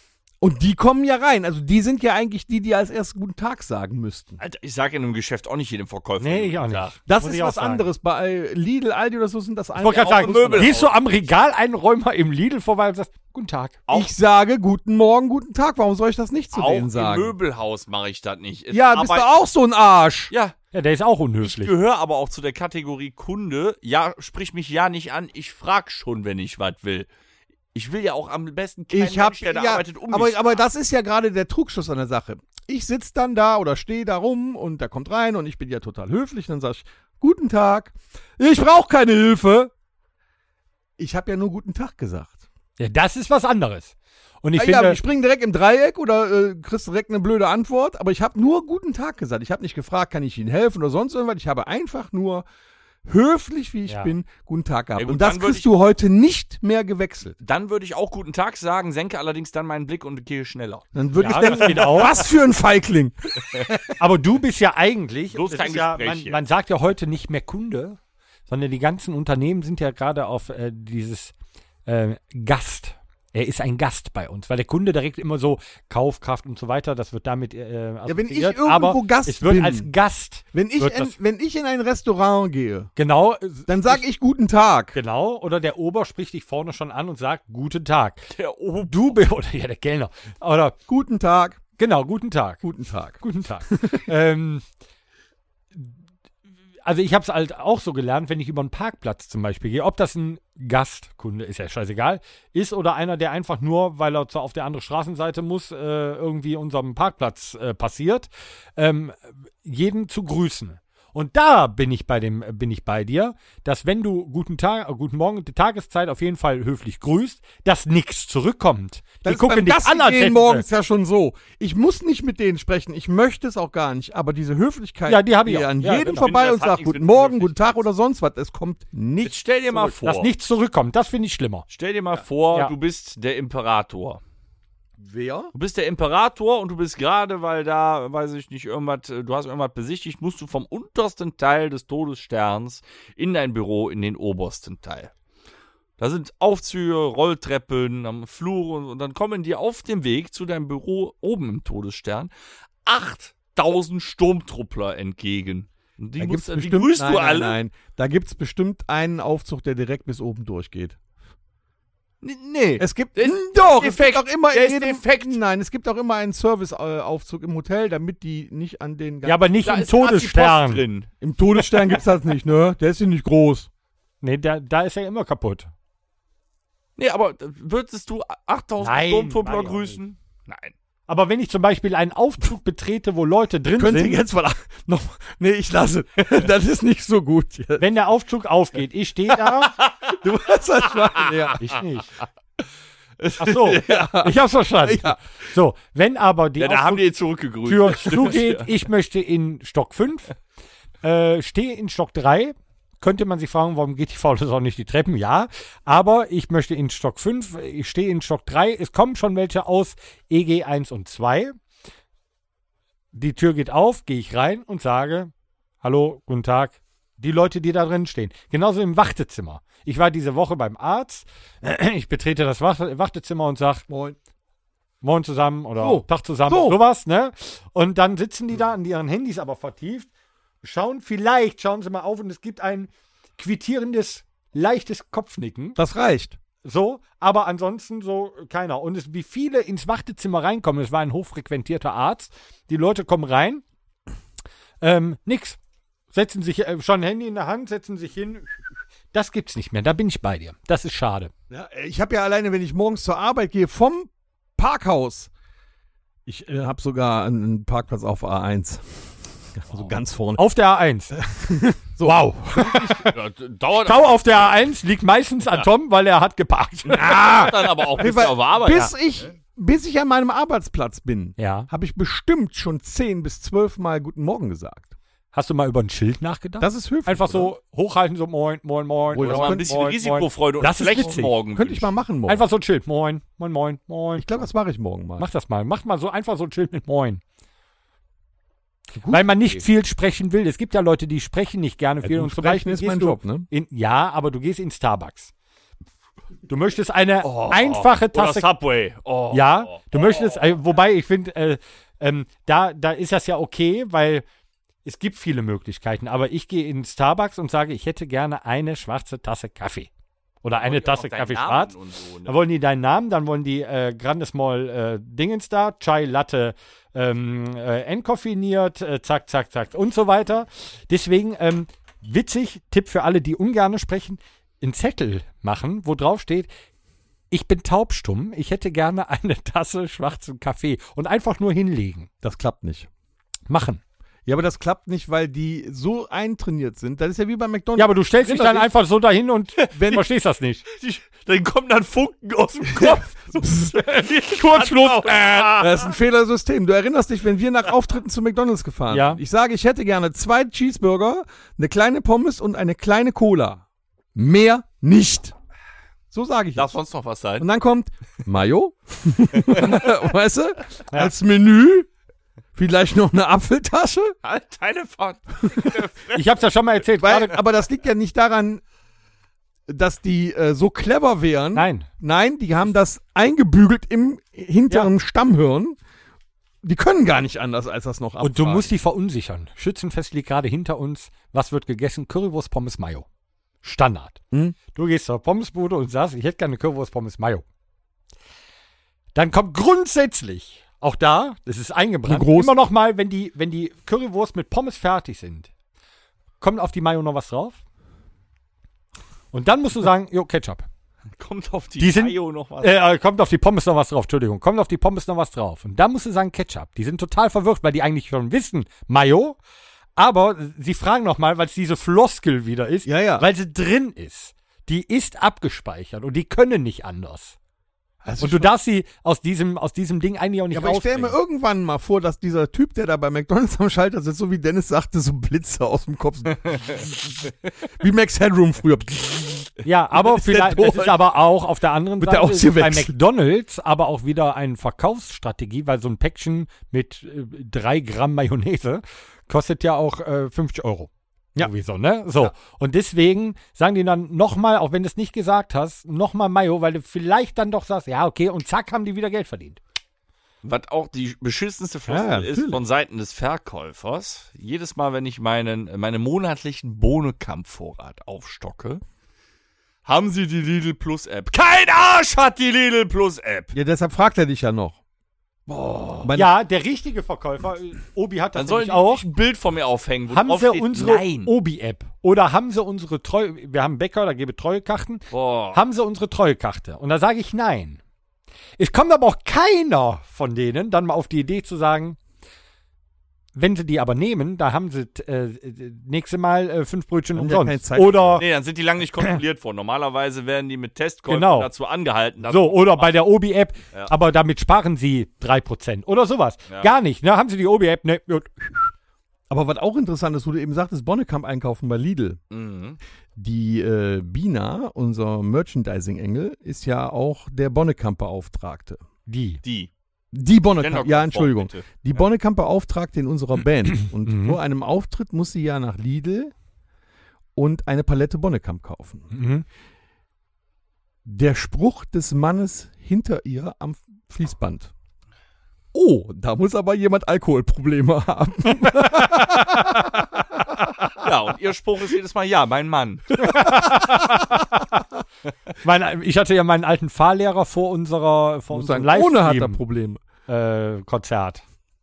Und die kommen ja rein. Also die sind ja eigentlich die, die als erstes guten Tag sagen müssten. Alter, ich sage in einem Geschäft auch nicht jedem Verkäufer. Nee, ich auch nicht. Das Muss ist ich auch was sagen. anderes. Bei Lidl, Aldi oder so sind Ich das wollte andere. gerade sagen, auch Möbel gehst du aus. am Regal einräumer im Lidl vorbei und sagst, guten Tag. Auch- ich sage guten Morgen, guten Tag. Warum soll ich das nicht zu Auch denen im sagen? Möbelhaus mache ich das nicht. Es ja, bist du arbeit- auch so ein Arsch. Ja, Ja, der ist auch ich unhöflich. gehöre aber auch zu der Kategorie Kunde. Ja, sprich mich ja nicht an. Ich frag schon, wenn ich was will. Ich will ja auch am besten keinen Ich habe Mensch, der da ja, arbeitet, um aber mich aber das ist ja gerade der Trugschluss an der Sache. Ich sitz dann da oder stehe da rum und da kommt rein und ich bin ja total höflich und dann sag ich guten Tag. Ich brauche keine Hilfe. Ich habe ja nur guten Tag gesagt. Ja, das ist was anderes. Und ich Ich ja, finde, wir springen direkt im Dreieck oder äh, kriegst direkt eine blöde Antwort, aber ich habe nur guten Tag gesagt. Ich habe nicht gefragt, kann ich Ihnen helfen oder sonst irgendwas. Ich habe einfach nur höflich, wie ich Ja. bin, guten Tag gehabt. Ja, gut, und das dann würd kriegst ich- du heute nicht mehr gewechselt. Dann würde ich auch guten Tag sagen, senke allerdings dann meinen Blick und gehe schneller. Dann würde Ja, ich denken, das geht auch. was für ein Feigling. aber du bist ja eigentlich, Bloß das kein ist ja, Gespräch man, hier. man sagt ja heute nicht mehr Kunde, sondern die ganzen Unternehmen sind ja gerade auf äh, dieses äh, Gast. Er ist ein Gast bei uns, weil der Kunde direkt immer so Kaufkraft und so weiter, das wird damit äh, ja, wenn ich irgendwo aber Gast es wird bin, als Gast Wenn ich, Wird in, das- wenn ich in ein Restaurant gehe, genau äh, dann sage ich, guten Tag. Genau, oder der Ober spricht dich vorne schon an und sagt, guten Tag. Der oben. Du bist, oder ja, der Kellner. Oder, Guten Tag, genau, guten Tag. guten Tag. Guten Tag. ähm, also ich habe es halt auch so gelernt, wenn ich über einen Parkplatz zum Beispiel gehe, ob das ein Gastkunde ist, ja scheißegal, ist oder einer, der einfach nur, weil er zwar auf der anderen Straßenseite muss, äh, irgendwie unserem Parkplatz äh, passiert, ähm, jeden zu grüßen. Und da bin ich bei dem, bin ich bei dir, dass wenn du guten Tag, äh, guten Morgen, die Tageszeit auf jeden Fall höflich grüßt, dass nichts zurückkommt. Das die ist gucken beim dich Gast an, als gehen hätten morgens sie- ja schon so. Ich muss nicht mit denen sprechen, ich möchte es auch gar nicht, aber diese Höflichkeit, Ja, die hab ich gehe auch. an Ja, jedem genau. vorbei Ich finde, und das hat sage nichts guten mit Morgen, guten Höflichkeit Tag zu oder sonst was. Es kommt Jetzt nichts. stell dir mal vor. dass nichts zurückkommt. Das finde ich schlimmer. Stell dir mal vor, Ja. du bist der Imperator. Wer? Du bist der Imperator und du bist gerade, weil da, weiß ich nicht, irgendwas, äh, du hast irgendwas besichtigt, musst du vom untersten Teil des Todessterns in dein Büro in den obersten Teil. Da sind Aufzüge, Rolltreppen, am Flur und, und dann kommen dir auf dem Weg zu deinem Büro oben im Todesstern 8000 Sturmtruppler entgegen. Und Die, Da gibt's musst, die bestimmt, grüßt nein, du nein, alle. Nein, da gibt es bestimmt einen Aufzug, der direkt bis oben durchgeht. N- Nee. Es gibt Der ist doch, es defekt. gibt auch immer Der in ist jedem defekt. Nein, es gibt auch immer einen Serviceaufzug im Hotel, damit die nicht an den Ja, aber nicht da im ist gerade die Post Todesstern. drin. Im Todesstern gibt's das nicht, ne? Der ist ja nicht groß. Nee, da, da ist er immer kaputt. Nee, aber würdest du 8000 Nein, Sturmtruppler nein, auch grüßen? Nein. Aber wenn ich zum Beispiel einen Aufzug betrete, wo Leute drin sind, mal noch. Nee, ich lasse. Das ist nicht so gut. jetzt. wenn der Aufzug aufgeht, ich stehe da, Du weißt das schon. Ja. ich nicht. Ach so, ich hab's verstanden. Ja. So, wenn aber die Ja, da Aufzugtür haben die jetzt zurückgegrüßt. zugeht, ich möchte in Stock 5, äh, stehe in Stock 3, könnte man sich fragen, warum geht die faule Sau nicht die Treppen? Ja, aber ich möchte in Stock 5, ich stehe in Stock 3, es kommen schon welche aus EG 1 und 2. Die Tür geht auf, gehe ich rein und sage, hallo, guten Tag, die Leute, die da drin stehen. Genauso im Wartezimmer. Ich war diese Woche beim Arzt, ich betrete das Warte- Wartezimmer und sage, Moin. Morgen zusammen oder So. Tag zusammen, So. sowas, ne? Und dann sitzen die da an ihren Handys aber vertieft, schauen vielleicht, schauen sie mal auf und es gibt ein quittierendes, leichtes Kopfnicken. Das reicht. So, aber ansonsten so keiner. Und es, wie viele ins Wartezimmer reinkommen, es war ein hochfrequentierter Arzt, die Leute kommen rein, ähm, nix. Setzen sich äh, schon Handy in der Hand, setzen sich hin. Das gibt's nicht mehr, da bin ich bei dir. Das ist schade. Ja, ich habe ja alleine, wenn ich morgens zur Arbeit gehe, vom Parkhaus. Ich äh, habe sogar einen Parkplatz auf A1. Also ganz vorne. Auf der A1. Wow. Ja, d- dauert Stau auf der A1 liegt meistens an Tom, weil er hat geparkt. Ah! dann aber auch bis Weil du auf der Arbeit. bis, ich, bis ich an meinem Arbeitsplatz bin, Ja. habe ich bestimmt schon 10 bis 12 Mal Guten Morgen gesagt. Hast du mal über ein Schild nachgedacht? Das ist höflich. Einfach oder? so hochhalten, so moin, moin, moin. Oder oder Dass man Moin, ein bisschen moin, Risikofreude Das und ist schlecht witzig. morgen. Könnte ich mal machen morgen. moin. Einfach so ein Schild, moin, moin, moin, moin. ich glaube, das mache ich morgen mal. Mach das mal. Mach mal so einfach so ein Schild mit moin. Weil man nicht viel sprechen will. Es gibt ja Leute, die sprechen nicht gerne viel. gut und zum sprechen Beispiel ist gehst mein du Job, ne? In, ja, aber du gehst in Starbucks. Du möchtest eine Oh. einfache Oder Tasse Subway. Oh. Ja, du möchtest, äh, wobei ich finde, äh, ähm, da, da ist das ja okay, weil es gibt viele Möglichkeiten. Aber ich gehe in Starbucks und sage, ich hätte gerne eine schwarze Tasse Kaffee. Oder eine Tasse Kaffee schwarz. Und so, ne? Dann wollen die deinen Namen, dann wollen die äh, Grandesmall äh, Dingens da, Chai Latte ähm, äh, entkoffiniert, äh, zack, zack, zack und so weiter. Deswegen, ähm, witzig, Tipp für alle, die ungerne sprechen, einen Zettel machen, wo drauf steht, ich bin taubstumm, ich hätte gerne eine Tasse schwarzen Kaffee und einfach nur hinlegen. Das klappt nicht. Machen. Ja, aber das klappt nicht, weil die so eintrainiert sind. Das ist ja wie bei McDonalds. Ja, aber du stellst dich dann einfach so dahin und Wenn- verstehst das nicht. Dann kommen dann Funken aus dem Kopf. Kurzschluss. Das ist ein Fehlersystem. Du erinnerst dich, wenn wir nach Auftritten zu McDonalds gefahren Ja. sind. Ich sage, ich hätte gerne zwei Cheeseburger, eine kleine Pommes und eine kleine Cola. Mehr nicht. So sage ich Darf das. sonst noch was sein? Und dann kommt Mayo, weißt du, als Menü, vielleicht noch eine Apfeltasche. Halt deine Fahrt. Ich hab's ja schon mal erzählt. Weil, gerade- aber das liegt ja nicht daran, dass die äh, so clever wären. Nein. Nein, die haben das eingebügelt im hinteren Stammhirn. Die können gar nicht anders als das noch abfragen. Und du musst die verunsichern. Schützenfest liegt gerade hinter uns. Was wird gegessen? Currywurst, Pommes, Mayo. Standard. Hm? Du gehst zur Pommesbude und sagst, ich hätte gerne Currywurst, Pommes, Mayo. Dann kommt grundsätzlich, auch da, das ist eingebrannt, Eine große- immer noch mal, wenn die, wenn die Currywurst mit Pommes fertig sind, kommt auf die Mayo noch was drauf? Und dann musst du sagen, jo, Ketchup. Kommt auf die, Die sind- Mayo noch was. Äh, äh, kommt auf die Pommes noch was drauf, Entschuldigung. Kommt auf die Pommes noch was drauf. Und da musst du sagen Ketchup. Die sind total verwirrt, weil die eigentlich schon wissen, Mayo. Aber sie fragen nochmal, weil es diese Floskel wieder ist, Ja, ja. weil sie drin ist. Die ist abgespeichert und die können nicht anders. und du darfst sie aus diesem, aus diesem Ding eigentlich auch nicht ja, Also aber ich stelle mir rausbringen. irgendwann mal vor, dass dieser Typ, der da bei McDonalds am Schalter sitzt, so wie Dennis sagte, so Blitze aus dem Kopf. wie Max Headroom früher. Ja, aber ist der vielleicht, es durch. ist aber auch auf der anderen Wird der Seite ist es bei ausgewechselt. McDonalds aber auch wieder eine Verkaufsstrategie, weil so ein Päckchen mit äh, drei Gramm Mayonnaise kostet ja auch äh, 50 Euro. Ja. Sowieso, ne? So. Und deswegen sagen die dann nochmal, auch wenn du es nicht gesagt hast, nochmal Mayo, weil du vielleicht dann doch sagst, ja, okay, und zack, haben die wieder Geld verdient. Was auch die beschissenste Floskel Ja, ist natürlich. von Seiten des Verkäufers. Jedes Mal, wenn ich meinen, meinen monatlichen Bohnenkampfvorrat aufstocke, haben sie die Lidl Plus App. Kein Arsch hat die Lidl Plus App. Ja, deshalb fragt er dich ja noch. Boah. Ja, der richtige Verkäufer, äh, Obi hat das Dann sollen natürlich die auch. auch ein Bild von mir aufhängen. Wo Haben drauf sie steht, unsere Nein. Obi-App oder haben sie unsere Treue, wir haben Bäcker, da gebe Treuekarten, Boah. haben sie unsere Treuekarte. Und da sage ich nein. Es kommt aber auch keiner von denen dann mal auf die Idee zu sagen, wenn sie die aber nehmen, da haben sie t- äh, äh, nächste Mal äh, fünf Brötchen Haben die ja keine umsonst. Zeit Oder Nee, dann sind die lang nicht kontrolliert worden. Normalerweise werden die mit Testkäufen Genau. dazu angehalten. dass- also so, oder bei der Obi-App, Ja. aber damit sparen sie 3% oder sowas. Ja. Gar nicht, ne? Haben sie die Obi-App, ne, gut. Aber was auch interessant ist, wo du eben sagtest, Bonnekamp einkaufen bei Lidl. Mhm. Die äh, Bina, unser Merchandising-Engel, ist ja auch der Bonnekamp-Beauftragte. Die. Die. Die Bonnekamp, Genderkonform, ja, Entschuldigung. bitte. Die Bonnekamp beauftragte in unserer Band. Und Mhm. vor einem Auftritt muss sie ja nach Lidl und eine Palette Bonnekamp kaufen. Mhm. Der Spruch des Mannes hinter ihr am Fließband. Oh, da muss aber jemand Alkoholprobleme haben. Ja, und ihr Spruch ist jedes Mal, ja, mein Mann. Mein, ich hatte ja meinen alten Fahrlehrer vor unserer vor Muss unserem sagen, ohne hat er Livestream, Probleme. äh, Konzert.